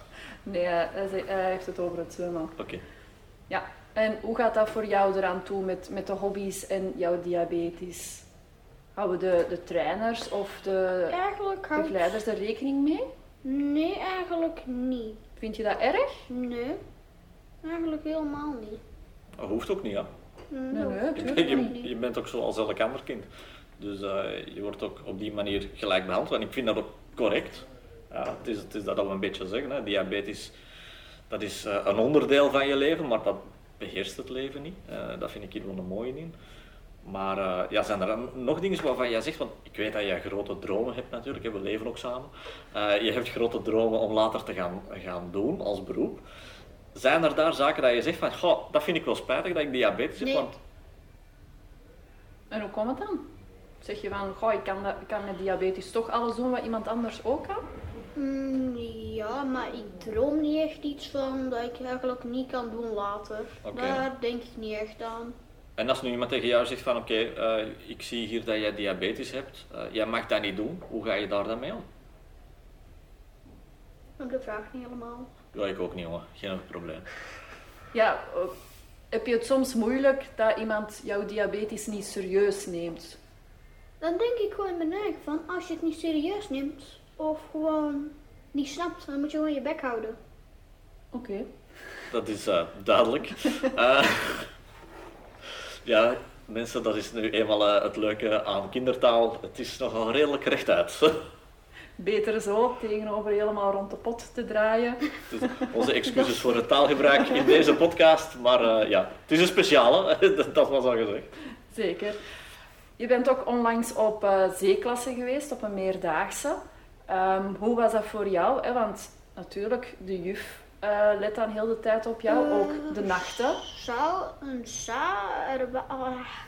Nee, hij, ze- hij heeft het over het zwemmen. Oké. Ja, en hoe gaat dat voor jou eraan toe met, met de hobby's en jouw diabetes? Houden de, de trainers of de Eigenlijk houdt... begeleiders er rekening mee? Nee, eigenlijk niet. Vind je dat erg? Nee, eigenlijk helemaal niet. Nou, Dat hoeft ook niet, hè. Nee, nee, Ik tuurlijk denk, niet. je, je bent ook zoals elk ander kind. Dus eh, je wordt ook op die manier gelijk behandeld. En ik vind dat ook correct. Ja, het, is, het is dat al een beetje zeggen. Hè. Diabetes dat is eh, een onderdeel van je leven, maar dat beheerst het leven niet. Eh dat vind ik hier wel een mooie in. Maar eh, ja, zijn er dan nog dingen waarvan jij zegt, want ik weet dat jij grote dromen hebt natuurlijk, hè, we leven ook samen. Eh, je hebt grote dromen om later te gaan, gaan doen als beroep. Zijn er daar zaken dat je zegt van, goh, dat vind ik wel spijtig dat ik diabetes heb, Nee. want En hoe komt het dan? Zeg je van, goh, ik kan, dat, ik kan met diabetes toch alles doen wat iemand anders ook kan? Mm, ja, maar ik droom niet echt iets van dat ik eigenlijk niet kan doen later. Oké. Daar denk ik niet echt aan. En als nu iemand tegen jou zegt van oké, eh, ik zie hier dat jij diabetes hebt, eh, jij mag dat niet doen, hoe ga je daar dan mee om? Ik de vraag niet helemaal. Ja, ik ook niet jongen, geen probleem. Ja, eh, heb je het soms moeilijk dat iemand jouw diabetes niet serieus neemt? Dan denk ik gewoon in mijn eigen van, als je het niet serieus neemt of gewoon niet snapt, dan moet je gewoon je bek houden. Oké. Dat is eh, duidelijk. Eh, ja, mensen, dat is nu eenmaal eh, het leuke aan kindertaal. Het is nogal redelijk rechtuit. Beter zo, tegenover helemaal rond de pot te draaien. Dus onze excuses voor het taalgebruik in deze podcast, maar eh, ja, het is een speciale, dat dat was al gezegd. Zeker. Je bent ook onlangs op eh zeeklasse geweest, op een meerdaagse. Ehm, hoe was dat voor jou? hè? Want natuurlijk, de juf eh, let dan heel de tijd op jou, Eh. ook de nachten. Zou een za, er, wa- ah,